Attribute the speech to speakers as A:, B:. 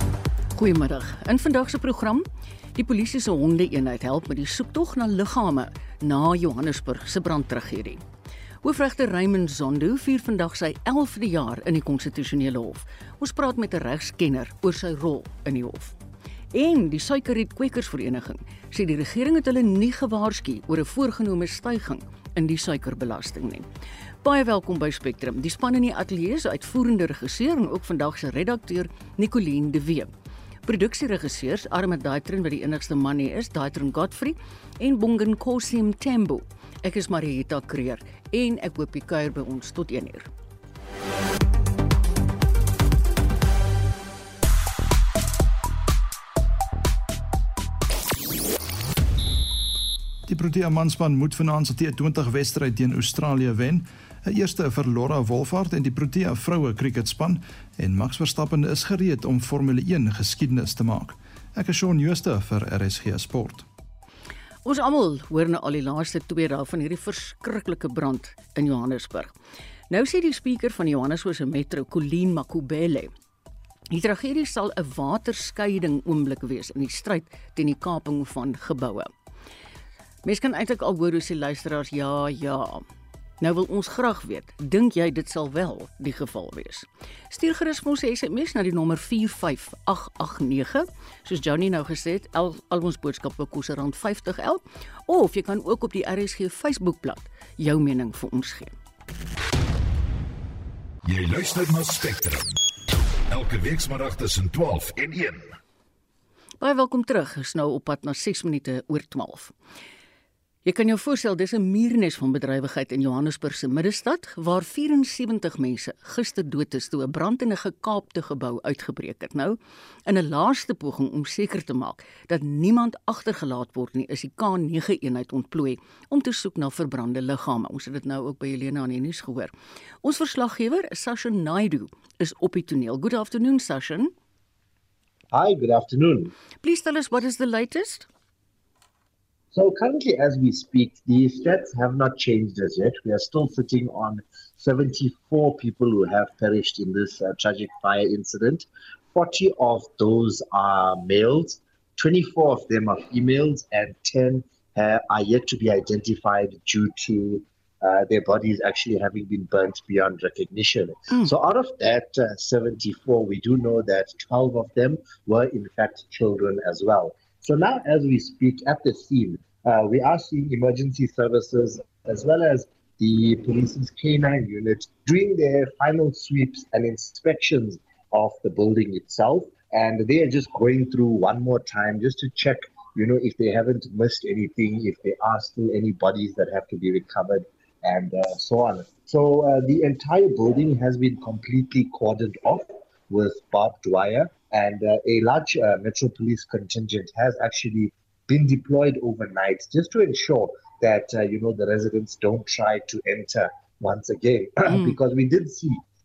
A: Goeiemiddag. In vandag se program, die polisie se honde-eenheid help met die soektog na liggame na Johannesburg se brandtragedie. Hoofregter Raymond Zondo vier vandag sy 11de jaar in die konstitusionele hof. Ons praat met 'n regskenner oor sy rol in die hof. En die Suikerriet Kwekersvereniging sê die regering het hulle nie gewaarsku oor 'n voorgenome stygings in die suikerbelasting nie. Baie welkom by Spectrum. Die span in die ateljee is uitvoerende regisseur en ook vandag se redakteur Nicoline de Wee. Produksieregisseurs Armand Daitrin wat die enigste man hier is, Daitrin Godfrey en Bongen Kosim Tembo. Ek is Marieta Kreer en ek hoop jy kuier by ons tot 1 uur.
B: Die Protea manspan moet vanaand se T20 wedstryd teen Australië wen. 'n Eerste vir Laura Wolfhard en die Protea vroue kriketspan en Max Verstappen is gereed om Formule 1 geskiedenis te maak. Ek is Shaun Schuster vir RSG Sport.
A: Ons almal hoor nou al die laaste 2 dae van hierdie verskriklike brand in Johannesburg. Nou sê die spreker van Johannesburg se metro, Colleen Makubele, die tragedie sal 'n waterskeiding oomblik wees in die stryd teen die kaping van geboue. Mense kan eintlik al hoor hoe se luisteraars ja, ja. Nou wil ons graag weet, dink jy dit sal wel die geval wees? Stuur gerus vir ons 'n SMS na die nommer 45889, soos Johnny nou gesê het, al, al ons boodskappe kos R50 elk, of jy kan ook op die RSG Facebookblad jou mening vir ons gee.
C: Jy luister na Spectrum. Elke weekmiddag tussen 12 en 1.
A: Baie welkom terug. Is nou op pad na 6 minute oor 12. Jy kan jou voorstel dis 'n muurnes van bedrywigheid in Johannesburg se middestad waar 74 mense gister dood is toe 'n brand in 'n gekaapte gebou uitgebreek het. Nou, in 'n laaste poging om seker te maak dat niemand agtergelaat word nie, is die K9 eenheid ontplooi om te soek na verbrande liggame. Ons het dit nou ook by Helena aan die nuus gehoor. Ons verslaggewer, Sashin Naidu, is op die toneel. Good afternoon, Sashin.
D: Hi, good afternoon.
A: Please tell us what is the latest?
D: So currently, as we speak, the stats have not changed as yet. We are still sitting on 74 people who have perished in this uh, tragic fire incident. 40 of those are males, 24 of them are females, and 10 uh, are yet to be identified due to uh, their bodies actually having been burnt beyond recognition. Mm. So, out of that uh, 74, we do know that 12 of them were, in fact, children as well. So now, as we speak at the scene, uh, we are seeing emergency services as well as the police's K9 unit doing their final sweeps and inspections of the building itself. And they are just going through one more time just to check, you know, if they haven't missed anything, if there are still any bodies that have to be recovered, and uh, so on. So uh, the entire building has been completely cordoned off with barbed wire and uh, a large uh, Metro Police contingent has actually been deployed overnight just to ensure that uh, you know the residents don't try to enter once again mm. because we did see